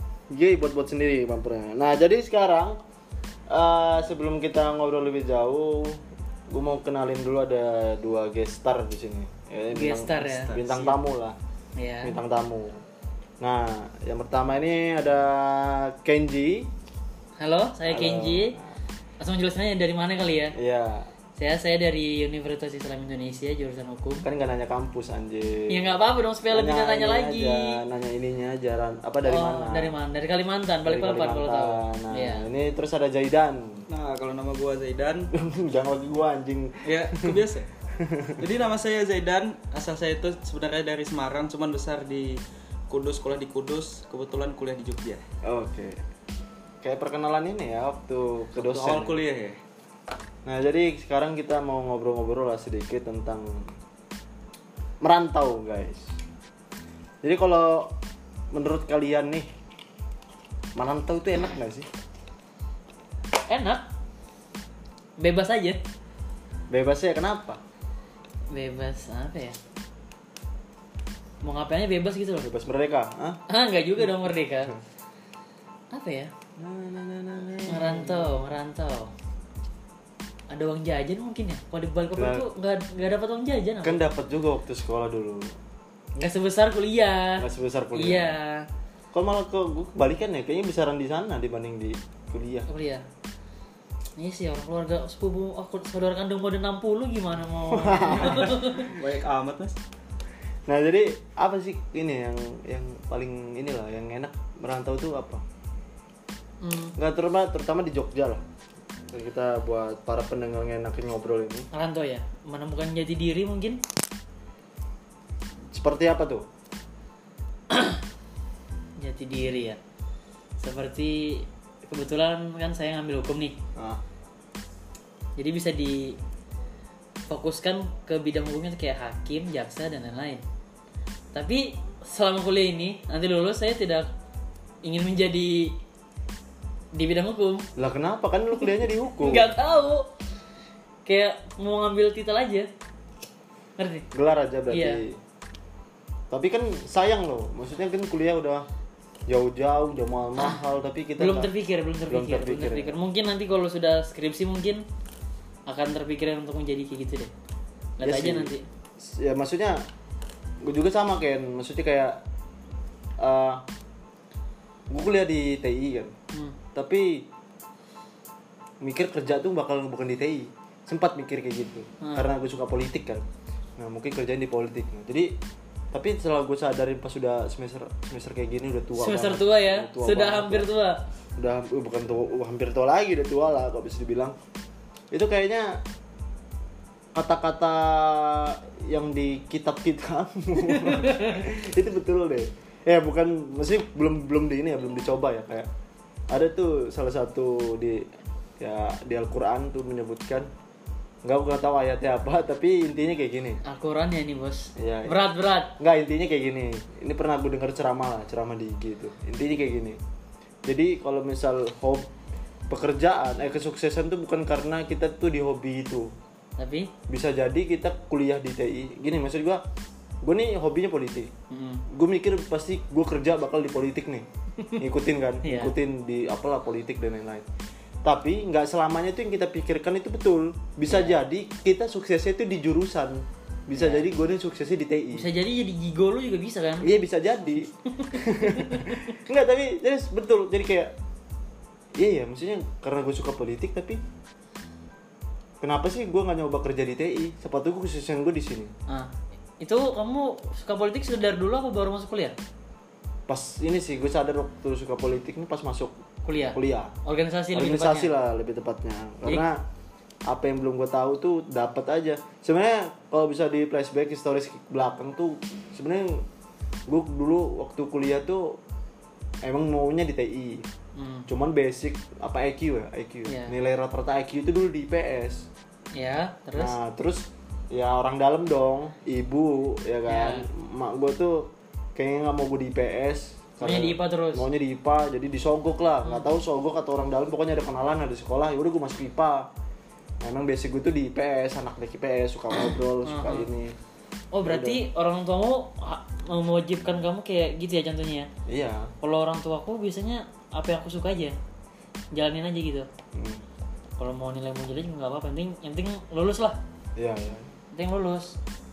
Jadi buat-buat sendiri bumpernya. Nah, jadi sekarang eh, sebelum kita ngobrol lebih jauh, gue mau kenalin dulu ada dua guest star di sini. Ya, Guest star ya. Bintang tamu lah. Ya. Bintang tamu. Nah, yang pertama ini ada Kenji. Halo, saya Kenji. Langsung jelasinnya dari mana kali ya? Iya. Saya saya dari Universitas Islam Indonesia jurusan hukum. Kan nggak nanya kampus anjir. Ya nggak apa-apa dong, supaya lebih nggak tanya ini lagi. aja, nanya ininya jalan apa dari Oh, mana? Dari mana? Dari Kalimantan, Dari Balikpapan kalau tahu. Kalimantan. Nah, Iya. ini terus ada Jaidan. Nah, kalau nama gua Zaidan, Jangan lagi gua anjing. ya kebiasa. Jadi nama saya Zaidan, asal saya itu sebenarnya dari Semarang, cuman besar di Kudus, kuliah di Kudus, kebetulan kuliah di Jogja. Oke. Kayak perkenalan ini ya waktu ke Waktu dosen. awal kuliah ya. Nah, jadi sekarang kita mau ngobrol-ngobrol lah sedikit tentang merantau, guys. Jadi kalau menurut kalian nih merantau itu enak nggak sih? Enak. Bebas aja. Bebasnya ya, kenapa? Bebas apa ya? Mau ngapain aja bebas gitu loh. Bebas merdeka, ah? Ah, nggak juga dong merdeka. Apa ya? Merantau, merantau. Ada uang jajan mungkin ya? Kalau di Balikpapan Nah. tuh nggak nggak dapat uang jajan apa? Kan dapat juga waktu sekolah dulu. Nggak sebesar kuliah. Nggak sebesar kuliah. Iya, Kalau malah ke gue kebalikan ya, kayaknya besaran di sana dibanding di kuliah. kuliah. Ini sih orang keluarga sepupu aku saudara kandung mau ada 60 gimana mau? Banyak amat, Mas. Nah jadi apa sih ini yang yang paling inilah yang enak merantau tuh apa? hmm, Nggak terutama terutama di Jogja lah. Jadi kita buat para pendengar yang enakin ngobrol ini. merantau ya, menemukan jati diri mungkin. Seperti apa tuh? Jati diri ya. Seperti kebetulan kan saya ngambil hukum nih. Ah, Jadi bisa difokuskan ke bidang hukumnya tuh kayak hakim, jaksa dan lain-lain. Tapi selama kuliah ini nanti lulus saya tidak ingin menjadi di bidang hukum. lah kenapa kan lu kuliahnya di hukum? Nggak tahu. Kayak mau ngambil titel aja. Ngerti? Gelar aja berarti. Iya. Tapi kan sayang loh. Maksudnya kan kuliah udah jauh-jauh, jauh mahal-mahal, tapi kita belum nggak- terpikir, belum terpikir, belum terpikir, ya. terpikir. Mungkin nanti kalau sudah skripsi mungkin akan terpikir untuk menjadi kayak gitu deh. Lihat Ya aja sih. nanti. ya maksudnya gue juga sama Ken maksudnya kayak eh gue kuliah di TI kan Hmm. tapi mikir kerja tuh bakal bukan di TI sempat mikir kayak gitu Hmm. karena gue suka politik kan nah mungkin kerjain di politik Nah, jadi tapi setelah gue sadarin pas sudah semester semester kayak gini udah tua Semester banget. tua ya, Udah tua sudah banget. hampir tua. udah hamp- uh, bukan tua uh, hampir tua lagi udah tua lah kalau bisa dibilang itu kayaknya kata-kata yang di kitab kitabmu itu betul deh ya bukan masih belum belum di ini ya belum dicoba ya kayak ada tuh salah satu di ya di Al-Qur'an tuh menyebutkan nggak aku nggak tahu ayatnya apa tapi intinya kayak gini Al-Quran ya nih bos. Iya, iya. berat berat. Nggak, intinya kayak gini. Ini pernah gue dengar ceramah lah, ceramah di IG itu. Intinya kayak gini. Jadi kalau misal hobi pekerjaan, eh kesuksesan tuh bukan karena kita tuh di hobi itu. Tapi Bisa jadi kita kuliah di TI. Gini maksud gua, gue nih hobinya politik. Gue mikir pasti gue kerja bakal di politik nih. Ngikutin kan, Iya. ngikutin di apalah politik dan lain-lain. Tapi nggak selamanya tuh yang kita pikirkan itu betul. Bisa jadi kita suksesnya itu di jurusan. Bisa jadi gue nih suksesnya di TI. bisa jadi jadi gigolo juga bisa kan? Iya bisa jadi. Enggak tapi jadi betul jadi kayak iya ya maksudnya karena gue suka politik tapi kenapa sih gue nggak nyoba kerja di TI? Sepatu gue kesuksesan gue di sini. Ah, itu kamu suka politik sudah dari dulu apa baru masuk kuliah? Pas ini sih gue sadar waktu suka politik ini pas masuk Kuliah. kuliah. Organisasi, lebih Organisasi tepatnya. lah lebih tepatnya. Karena apa yang belum gue tahu tuh dapat aja. Sebenarnya kalau bisa di flashback historis ke belakang tuh sebenarnya gue dulu waktu kuliah tuh emang maunya di TI. Hmm. cuman basic apa IQ ya IQ Iya. nilai rata-rata IQ itu dulu di IPS Ya, terus nah terus ya orang dalam Ya. dong ibu ya kan mak gue tuh kayaknya nggak mau gue di IPS Maunya di IPA terus. Hmm. maunya di IPA jadi disogok lah nggak tahu sogok atau orang dalam pokoknya ada kenalan ada sekolah ya udah gue masuk IPA Nah, emang basic gue tuh di IPS anak dari IPS suka ngobrol suka Hmm. ini Oh berarti orang tuamu ha- mewajibkan kamu kayak gitu ya contohnya ya? iya Kalau orang tuaku biasanya apa yang aku suka aja jalanin aja gitu. Hmm. Kalau mau nilai mau jelek juga nggak apa-apa. Yang penting, yang penting lulus lah. iya iya Yang penting lulus.